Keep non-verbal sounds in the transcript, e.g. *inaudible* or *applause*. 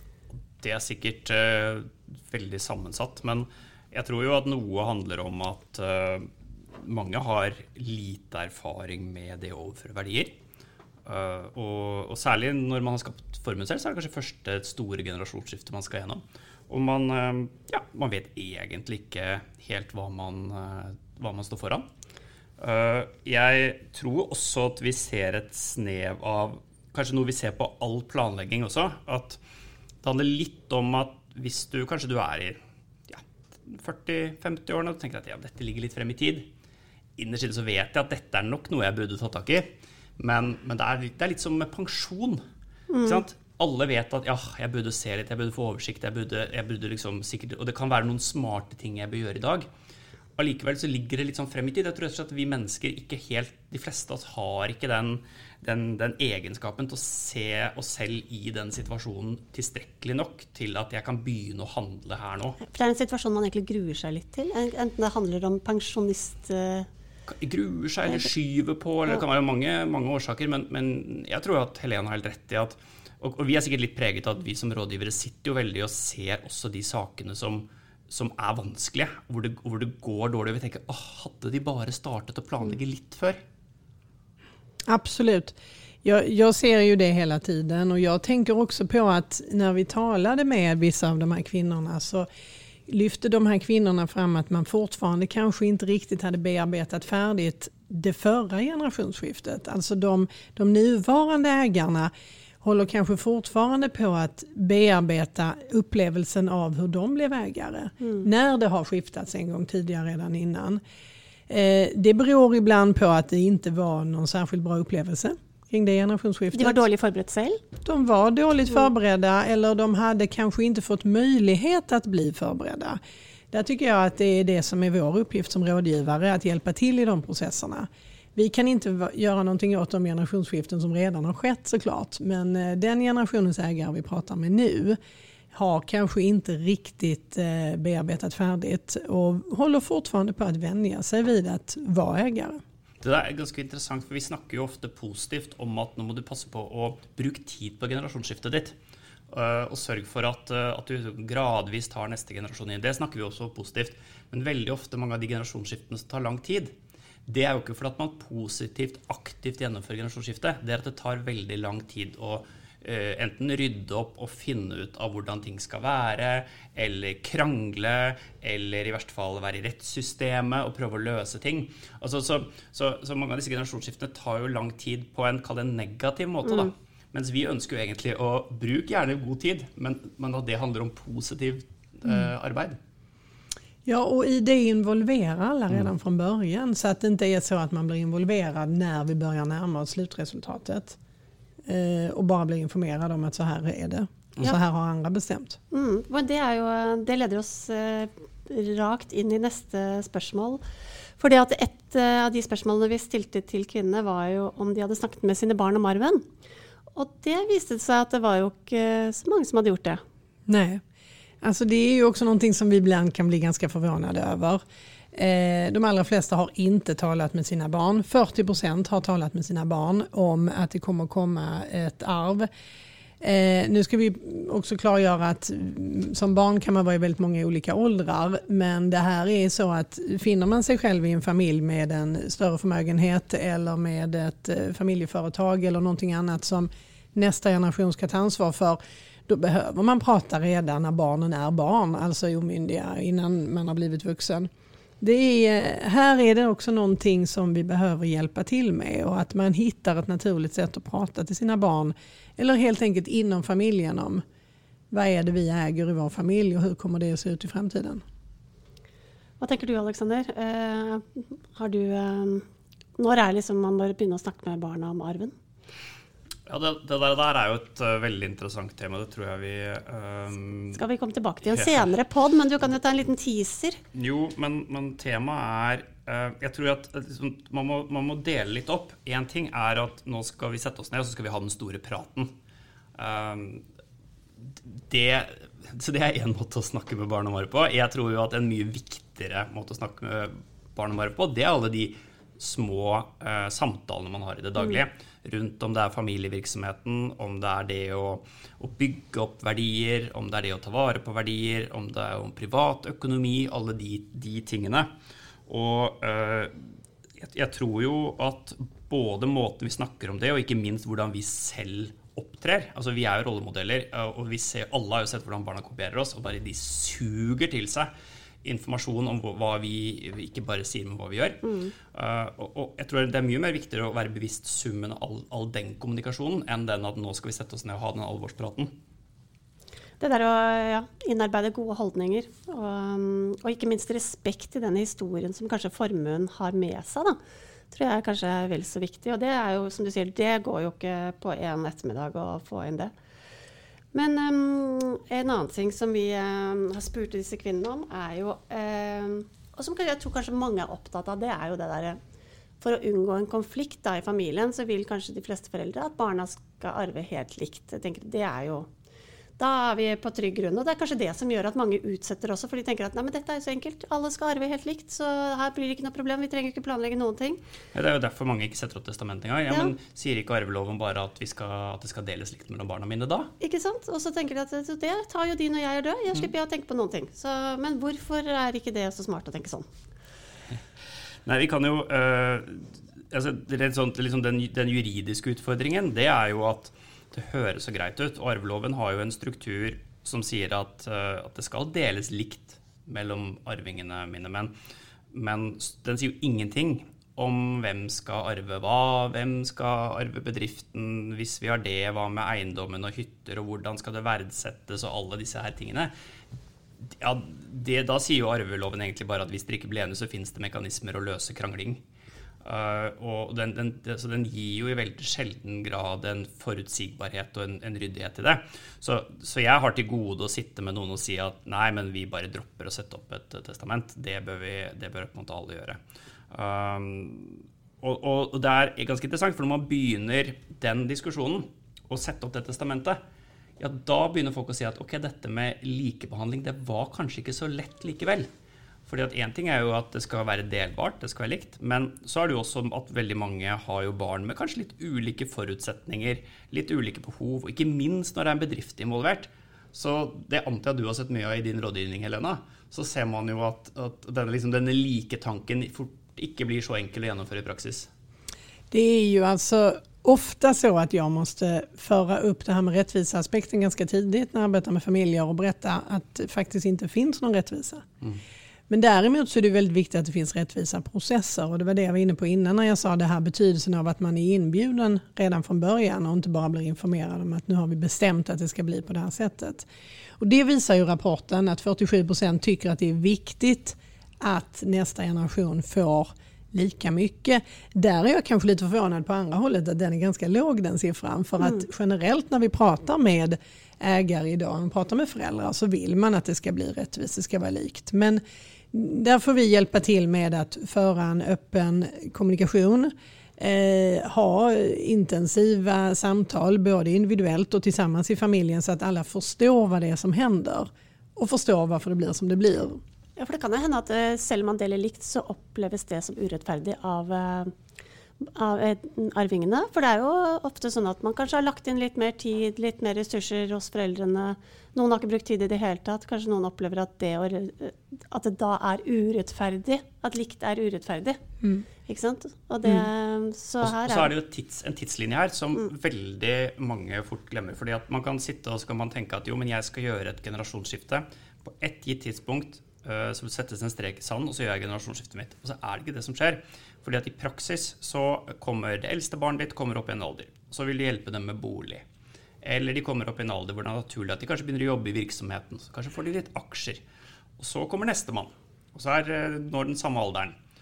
Det er sikkert uh, veldig sammensatt. Men jeg tror jo at noe handler om at uh, mange har lite erfaring med det å overføre verdier. Uh, og, og, særlig når man har skapt formen selv, så er det kanskje første store generasjonsskifte man skal gjennom. Og man, ja, man vet egentlig ikke helt hva man, hva man står foran. Jeg tror også at vi ser et snev av Kanskje noe vi ser på all planlegging også. At det handler litt om at hvis du kanskje du er i ja, 40-50-årene og tenker at ja, dette ligger litt frem i tid Innerst inne så vet jeg at dette er nok noe jeg burde ta tak i. Men, men det, er det, er litt, som med pensjon. Mm. Alle vet at ja, jeg burde se litt, jeg burde få oversikt, jeg burde, jeg burde liksom sikkert, og det kan være noen smarte ting jeg bør gjøre i dag. Allikevel så ligger det litt sånn frem i tid. Jeg tror at vi mennesker ikke helt De fleste av oss har ikke den, den, den, egenskapen til å se oss selv i den situasjonen tilstrekkelig nok til at jeg kan begynne å handle her nå. For det er en situasjon man egentlig gruer seg litt til? Enten det handler om pensjonist... Gruer seg eller skyver på, eller det kan være mange, mange årsaker. Men, men, jeg tror at Helene har helt rett i at og, og vi er sikkert litt preget av at vi som rådgivere sitter jo veldig og ser også de sakene som som er vanskelige, hvor det, hvor det går dårlig. Vi tenker åh, hadde de bare startet å planlegge litt før? Absolut. Jeg, jeg ser jo det hele tiden Og jeg tenker også på at når vi talte med vissa av de her kvinnene, så lyfte de här kvinnorna fram at man fortfarande kanskje ikke riktigt hade bearbetat färdigt det förra generationsskiftet. Alltså de, de nuvarande ägarna håller kanske fortfarande på att bearbeta upplevelsen av hur de blev ägare. Mm. När det har skiftats en gång tidigare redan innan. Eh, det beror ibland på att det inte var någon särskilt bra upplevelse kring det generationsskiftet. De var dåligt förberett själv? De var dåligt mm. förberedda eller de hade kanske inte fått möjlighet att bli förberedda. Där tycker jag att det är det som är vår uppgift som rådgivare, att hjälpa till i de processerna. Vi kan inte göra någonting åt de generationsskiften som redan har skett såklart. Men eh, den generationens ägare vi pratar med nu har kanske inte riktigt eh, bearbetat färdigt och håller fortfarande på att vänja sig vid att vara ägare. Det der er ganske interessant, for Vi snakker jo ofte positivt om at nå må du passe på å bruke tid på generasjonsskiftet ditt. Eh, og sørge for at, at, du gradvis tar neste generasjon inn. Det snakker vi også positivt. Men veldig ofte mange av de generasjonsskiftene som tar lang tid, det er jo ikke fordi at man positivt, aktivt gjennomfører generasjonsskifte. Det er at det tar veldig lang tid å uh, enten rydde opp og finne ut av hvordan ting skal være, eller krangle, eller i verste fall være i rettssystemet og prøve å løse ting. Altså, så, så, så, mange av disse generasjonsskiftene tar jo lang tid på en, en negativ måte. da. Mm. Mens vi ønsker jo egentlig å bruke gjerne god tid, men, men det handler om positivt uh, arbeid. Ja, och i det involverar alla redan mm. från början så att det inte är så att man blir involverad när vi börjar närma oss slutresultatet. Eh, och bara blir informerad om att så här är det. Och ja. så här har andra bestämt. Mm, men det, jo, det leder oss eh, rakt inn i neste spørsmål. Det at Et eh, av de spørsmålene vi stilte til kvinnene, var jo om de hadde snakket med sine barn om arven. Og det viste seg at det var jo ikke så mange som hadde gjort det. Nei. Alltså det är ju också någonting som vi ibland kan bli ganska förvånade över. Eh, de allra flesta har inte talat med sina barn. 40% har talat med sina barn om att det kommer komma ett arv. Eh, nu ska vi också klargöra att som barn kan man vara i väldigt många olika åldrar. Men det här är så att finner man sig själv i en familj med en större förmögenhet eller med ett eh, familjeföretag eller någonting annat som nästa generation ska ta ansvar för då behöver man prata redan när barnen är barn, alltså omyndiga, innan man har blivit vuxen. Det är, här är det också någonting som vi behöver hjälpa till med och att man hittar ett naturligt sätt att prata till sina barn eller helt enkelt inom familjen om vad är det vi äger i vår familj och hur kommer det att se ut i framtiden. Hva tenker du Alexander? Eh, har du, eh, når er liksom man bør begynne å snakke med barna om arven? Ja, det, det der, der, er jo et uh, veldig interessant tema. Det tror jeg vi um, Skal vi komme tilbake til en senere pod, men du kan jo ta en liten teaser. Jo, men, men temaet er uh, Jeg tror at liksom, man, må, man, må, dele litt opp. Én ting er at nå skal vi sette oss ned og så skal vi ha den store praten. Um, det, så det er én måte å snakke med barna våre på. Jeg tror jo at en mye viktigere måte å snakke med barna våre på, det er alle de små uh, samtalene man har i det daglige. Rundt om det er familievirksomheten, om det er det å, å, bygge opp verdier, om det er det å ta vare på verdier, om det er om privatøkonomi, alle de, de tingene. Og eh, jeg, jeg, tror jo at både måten vi snakker om det, og ikke minst hvordan vi selv opptrer Altså Vi er jo rollemodeller, og vi ser, alle har jo sett hvordan barna kopierer oss, og bare de suger til seg informasjon om hva vi ikke bare sier, men hva vi gjør. Mm. Uh, og, og, jeg tror det er mye mer viktigere å være bevisst summen av all, all, den kommunikasjonen enn den at nå skal vi sette oss ned og ha den alvorspraten. Det der å ja, innarbeide gode holdninger, og, og, ikke minst respekt i denne historien som kanskje formuen har med seg, da, tror jeg er kanskje er vel så viktig. Og det er jo, som du sier, det går jo ikke på en ettermiddag å få inn det. Men um, en annen ting som vi um, har spurt disse kvinnene om, er jo um, Og som jeg tror kanskje mange er opptatt av, det er jo det derre For å unngå en konflikt da, i familien, så vil kanskje de fleste foreldre at barna skal arve helt likt. Jeg tenker Det er jo da er vi på trygg grunn. Og det er kanskje det som gjør at mange utsetter også, for de tenker at nei, men dette er jo så enkelt. Alle skal arve helt likt, så her blir det ikke noe problem. Vi trenger ikke planlegge noen ting. Ja, det er jo derfor mange ikke setter opp testament engang. Ja, ja. Men sier ikke arveloven bare at, skal, at, det skal deles likt mellom barna mine da? Ikke sant. Og så tenker de at det tar jo de når jeg er død. Jeg slipper jeg å tenke på noen ting. Så, men hvorfor er ikke det så smart å tenke sånn? *laughs* Nei, vi kan jo øh, altså, sånt, liksom den, den juridiske utfordringen, det er jo at det høres så greit ut. Og arveloven har jo en struktur som sier at, uh, at det skal deles likt mellom arvingene mine. Men, men den sier jo ingenting om hvem skal arve hva, hvem skal arve bedriften, hvis vi har det, hva med eiendommen og hytter, og hvordan skal det verdsettes, og alle disse her tingene. Ja, det, da sier jo arveloven egentlig bare at hvis dere ikke blir enige, så finnes det mekanismer å løse krangling. Uh, og den, den, altså den, gir jo i veldig sjelden grad en forutsigbarhet og en, en ryddighet i det. Så, så, jeg har til gode å sitte med noen og si at nei, men vi bare dropper å sette opp et testament. Det bør, vi, det bør på en måte alle gjøre. Um, og, og, det er ganske interessant, for når man begynner den diskusjonen, å sette opp det testamentet, ja, da begynner folk å si at ok, dette med likebehandling, det var kanskje ikke så lett likevel. Fordi at Én ting er jo at det skal være delbart, det skal være likt. Men så er det jo også at veldig mange har jo barn med kanskje litt ulike forutsetninger, litt ulike behov, og ikke minst når det er en bedrift involvert. Så det antar jeg du har sett mye av i din rådgivning, Helena. Så ser man jo at, at denne, liksom, denne like tanken ikke blir så enkel å gjennomføre i praksis. Det er jo altså ofte så at jeg måtte føre opp det her med rättviseaspekten ganske tidlig når jeg arbeider med familier og berette at det faktisk ikke finnes noen rättvisa. Mm. Men däremot så är det väldigt viktigt att det finns rättvisa processer och det var det jag var inne på innan när jag sa det här betydelsen av att man är inbjuden redan från början och inte bara blir informerad om att nu har vi bestämt att det ska bli på det här sättet. Och det visar ju rapporten att 47 procent tycker att det är viktigt att nästa generation får lika mycket. Där är jag kanske lite förvånad på andra hållet att den är ganska låg den siffran. För att mm. generellt när vi pratar med ägare idag, när vi pratar med föräldrar så vill man att det ska bli rättvist, det ska vara likt. Men där får vi hjälpa till med att föra en öppen kommunikation. Eh, ha intensiva samtal både individuellt och tillsammans i familjen så att alla förstår vad det är som händer och förstår varför det blir som det blir. Ja, for Det kan jo hende at eh, selv om man deler likt, så oppleves det som urettferdig av eh, av arvingene. For det er jo ofte sånn at man kanskje har lagt inn litt mer tid, litt mer ressurser hos foreldrene. Noen har ikke brukt tid i det hele tatt. Kanskje noen opplever at det, at det da er urettferdig. At likt er urettferdig. Mm. Ikke sant? Og det, mm. så, her er, så er det jo tids, en tidslinje her som mm. veldig mange fort glemmer. fordi at man kan sitte og så kan man tenke at jo, men jeg skal gjøre et generasjonsskifte. På ett gitt tidspunkt uh, så settes en strek i sanden, og så gjør jeg generasjonsskiftet mitt. Og så er det ikke det som skjer. Fordi at i praksis så kommer det eldste barnet ditt kommer opp i en alder. Så vil de hjelpe dem med bolig. Eller de kommer opp i en alder hvor det er naturlig at de kanskje begynner å jobbe i virksomheten. Så kanskje får de litt aksjer. Og så kommer nestemann. Og så er eh, når den samme alderen.